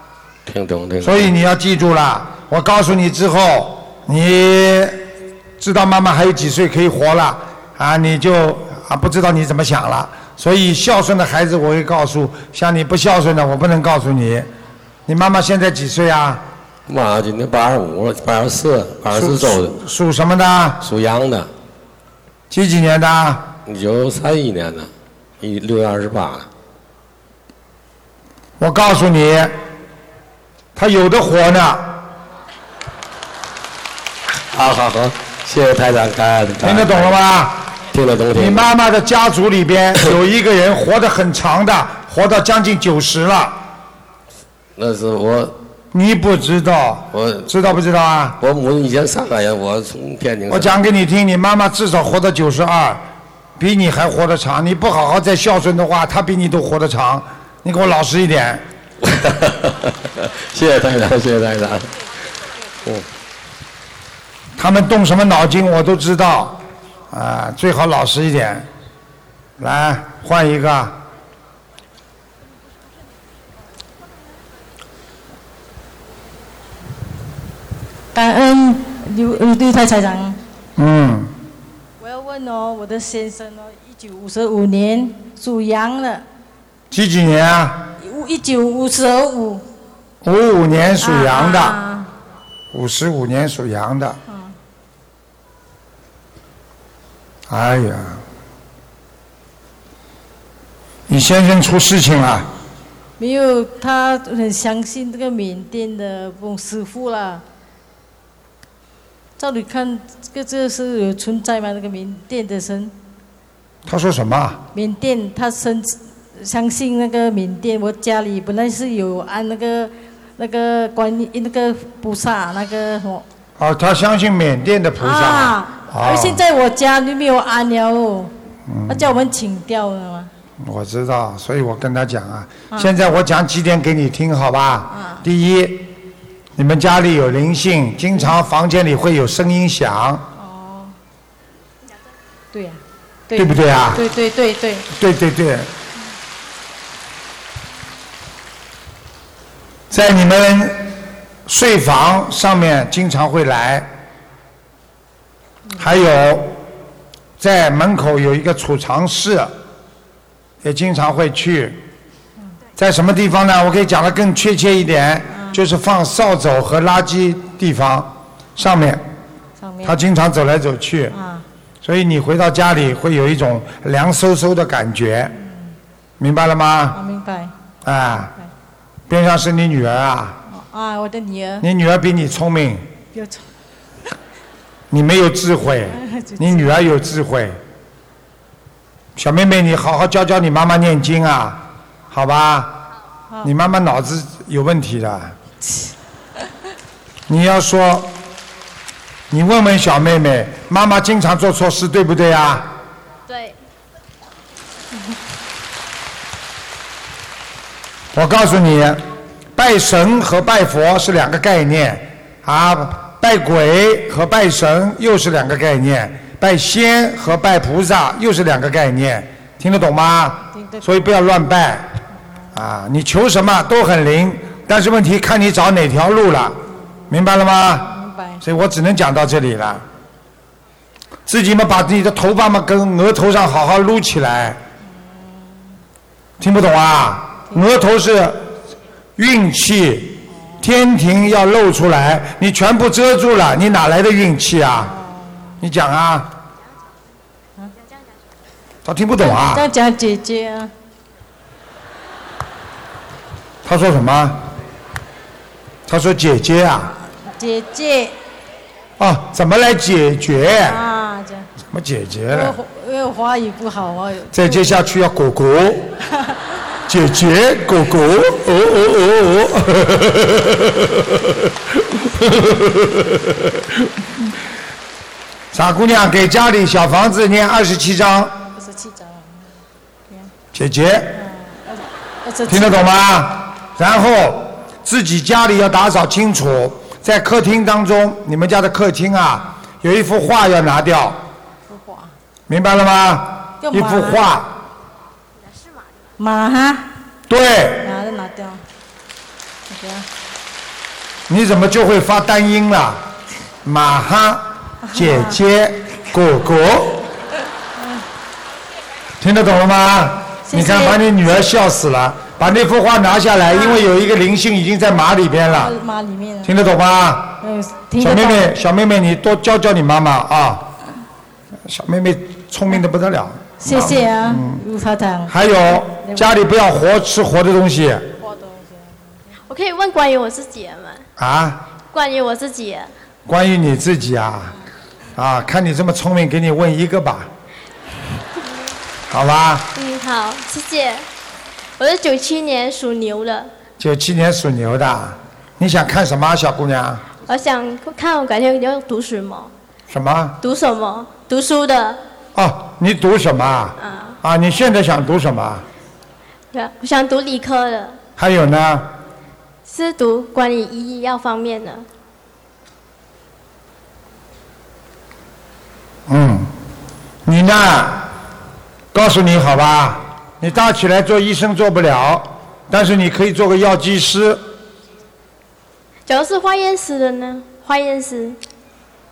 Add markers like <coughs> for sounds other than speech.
听懂听懂。所以你要记住了，我告诉你之后，你知道妈妈还有几岁可以活了啊，你就啊不知道你怎么想了。所以孝顺的孩子我会告诉，像你不孝顺的我不能告诉你。你妈妈现在几岁啊？妈今年八十五了，八十四，八十四周的，属什么的？属羊的，几几年的？一九三一年的，一六月二十八的。我告诉你，他有的活呢。好好好，谢谢台长，感恩听得懂了？吗？听得懂，听得懂你妈妈的家族里 <coughs> 边有一个人活得很长的，活到将近九十了，那是我你不知道，我知道不知道啊？我母亲以前上海人，我从天津上。 <laughs> 我讲给你听，你妈妈至少活到九十二，比你还活得长。你不好好再孝顺的话，她比你都活得长。你给我老实一点。谢谢台长，谢谢台长。嗯，他们动什么脑筋我都知道，啊，最好老实一点。来，换一个。感恩刘呃刘太财长，嗯，我要问哦，我的先生哦，一九五十五年属羊的，几几年啊？一九五十五五五年属羊的。啊五十五年属羊的。哎呀，你先生出事情了，没有，他很相信这个缅甸的翁师傅啦。照理看，这个这个是有存在吗？那个缅甸的神，他说什么？缅甸他深相信那个缅甸。我家里本来是有安那个那个观音那个菩萨那个什么哦，他相信缅甸的菩萨。哦啊，而现在我家里没有安了哦，嗯他叫我们请掉了嘛。我知道，所以我跟他讲啊，现在我讲几点给你听，好吧？第一，你们家里有灵性，经常房间里会有声音响，对呀、对不对啊对对对对，对对对，在你们睡房上面经常会来，还有在门口有一个储藏室，也经常会去。在什么地方呢？我可以讲的更确切一点，嗯就是放扫帚和垃圾地方上面，上面他经常走来走去。啊，所以你回到家里会有一种凉飕飕的感觉，明白了我吗？明白啊，边上是你女儿啊，啊，我的女儿你女儿比你聪明，有 <laughs> 错你没有智慧，你女儿有智慧。小妹妹，你好好教教你妈妈念经啊，好吧？你妈妈脑子有问题的，你要说，你问问小妹妹，妈妈经常做错事，对不对啊？对，我告诉你，拜神和拜佛是两个概念啊，拜鬼和拜神又是两个概念，拜仙和拜菩萨又是两个概念，听得懂吗？听得懂所以不要乱拜啊！你求什么都很灵，但是问题看你找哪条路了，明白了吗？明白。所以我只能讲到这里了。自己嘛，把自己的头发嘛跟额头上好好撸起来，听不懂啊？额头是运气，天庭要露出来，你全部遮住了，你哪来的运气啊？你讲啊？他听不懂啊？要讲姐姐啊，他说什么？他说姐姐啊，姐姐啊，怎么来解决？啊，这样。什么解决因为了？华因为华语不好啊，再接下去要狗狗，姐姐狗狗，哦哦哦哦。 <laughs> 傻姑娘给家里小房子念二十七章，二十七章啊，姐姐二十七听得懂？吗？然后自己家里要打扫清楚，在客厅当中，你们家的客厅啊，有一幅画要拿掉，华明白了吗？要一幅拿画，马哈，对。拿着拿掉，那个啊你怎么就会发单音了？马哈，姐 <laughs> 姐，果果，听得懂了吗？谢你谢看，把你女儿笑死了。把那幅画拿下来，因为有一个灵性已经在马里边了，马里面啊，听得懂吗？嗯，听小得妹到。妹，小妹妹，你多教教你妈妈啊！小妹妹聪明的不得了。嗯谢谢啊，卢台长，还有，家里不要活吃活的东西我可以问关于我自己吗？啊！关于我自己，关于你自己啊，啊，看你这么聪明，给你问一个吧，好吧？嗯，好，谢谢。我是九七年属牛的，九七年属牛的，你想看什么，啊小姑娘？我想看我改天要读什么，什么？读什么，读书的，哦，你读什么？啊，啊，你现在想读什么？对我想读理科的，还有呢？是读关于医药方面的。嗯，你呢？告诉你好吧，你大起来做医生做不了，但是你可以做个药剂师。假如是化验师的呢？化验师，